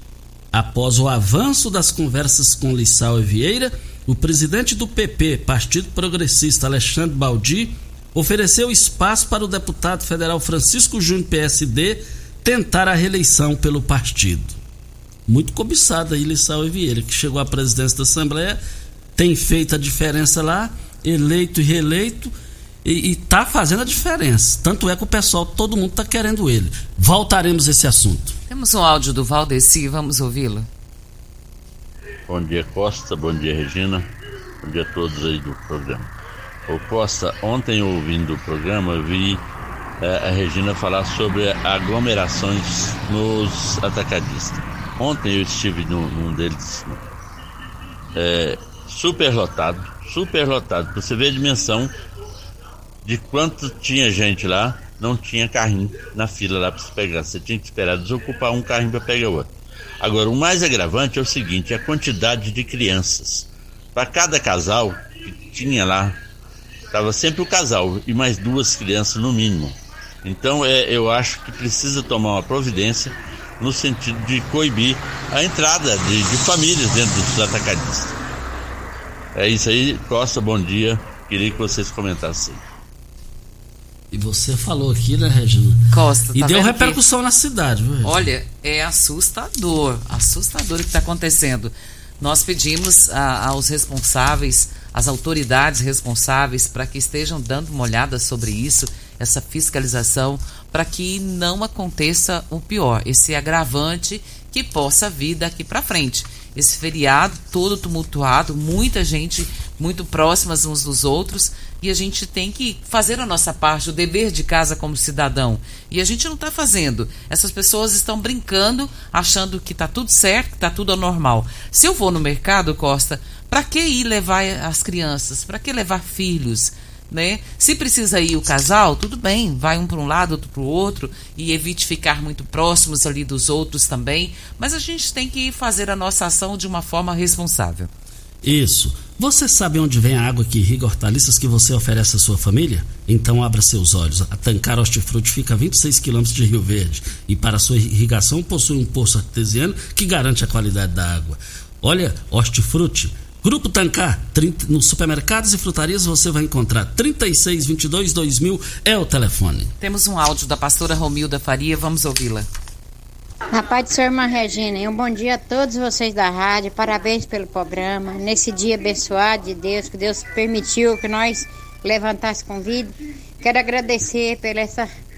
Após o avanço das conversas com Lissau e Vieira, o presidente do PP, Partido Progressista, Alexandre Baldi, ofereceu espaço para o deputado federal Francisco Júnior PSD tentar a reeleição pelo partido. Muito cobiçada aí Lissau e Vieira, que chegou à presidência da Assembleia, tem feito a diferença lá, eleito e reeleito, e está fazendo a diferença. Tanto é que o pessoal, todo mundo está querendo ele. Voltaremos a esse assunto. Temos um áudio do Valdeci, vamos ouvi-lo. Bom dia, Costa. Bom dia, Regina. Bom dia a todos aí do programa. Ô Costa, ontem ouvindo o programa, vi é, a Regina falar sobre aglomerações nos atacadistas. Ontem eu estive num, num deles é, super lotado, super lotado. Pra você ver a dimensão de quanto tinha gente lá, não tinha carrinho na fila lá para se pegar. Você tinha que esperar desocupar um carrinho para pegar outro. Agora, o mais agravante é o seguinte: a quantidade de crianças. Para cada casal que tinha lá, estava sempre o casal e mais duas crianças no mínimo. Então, é, eu acho que precisa tomar uma providência no sentido de coibir a entrada de, de famílias dentro dos atacadistas. É isso aí, Costa, bom dia. Queria que vocês comentassem. E você falou aqui, né, Regina? Costa, E tá deu repercussão na cidade, viu? Olha, é assustador, assustador o que está acontecendo. Nós pedimos a- aos responsáveis, às autoridades responsáveis, para que estejam dando uma olhada sobre isso, essa fiscalização, para que não aconteça o pior, esse agravante que possa vir daqui para frente. Esse feriado todo tumultuado, muita gente muito próximas uns dos outros, e a gente tem que fazer a nossa parte, o dever de casa como cidadão. E a gente não está fazendo. Essas pessoas estão brincando, achando que está tudo certo, que está tudo anormal. Se eu vou no mercado, Costa, para que ir levar as crianças? Para que levar filhos? Né? Se precisa ir o casal, tudo bem, vai um para um lado, outro para o outro, e evite ficar muito próximos ali dos outros também. Mas a gente tem que fazer a nossa ação de uma forma responsável. Isso. Você sabe onde vem a água que irriga hortaliças que você oferece à sua família? Então abra seus olhos. A Tancar Hortifruti fica a 26 quilômetros de Rio Verde e para sua irrigação possui um poço artesiano que garante a qualidade da água. Olha, Hortifruti. Grupo Tancar, 30 nos supermercados e frutarias você vai encontrar 3622 2000 é o telefone. Temos um áudio da pastora Romilda Faria, vamos ouvi-la. Na paz do Senhor, irmã Regina, e um bom dia a todos vocês da rádio, parabéns pelo programa, nesse dia abençoado de Deus, que Deus permitiu que nós levantássemos com vida. Quero agradecer pelo essa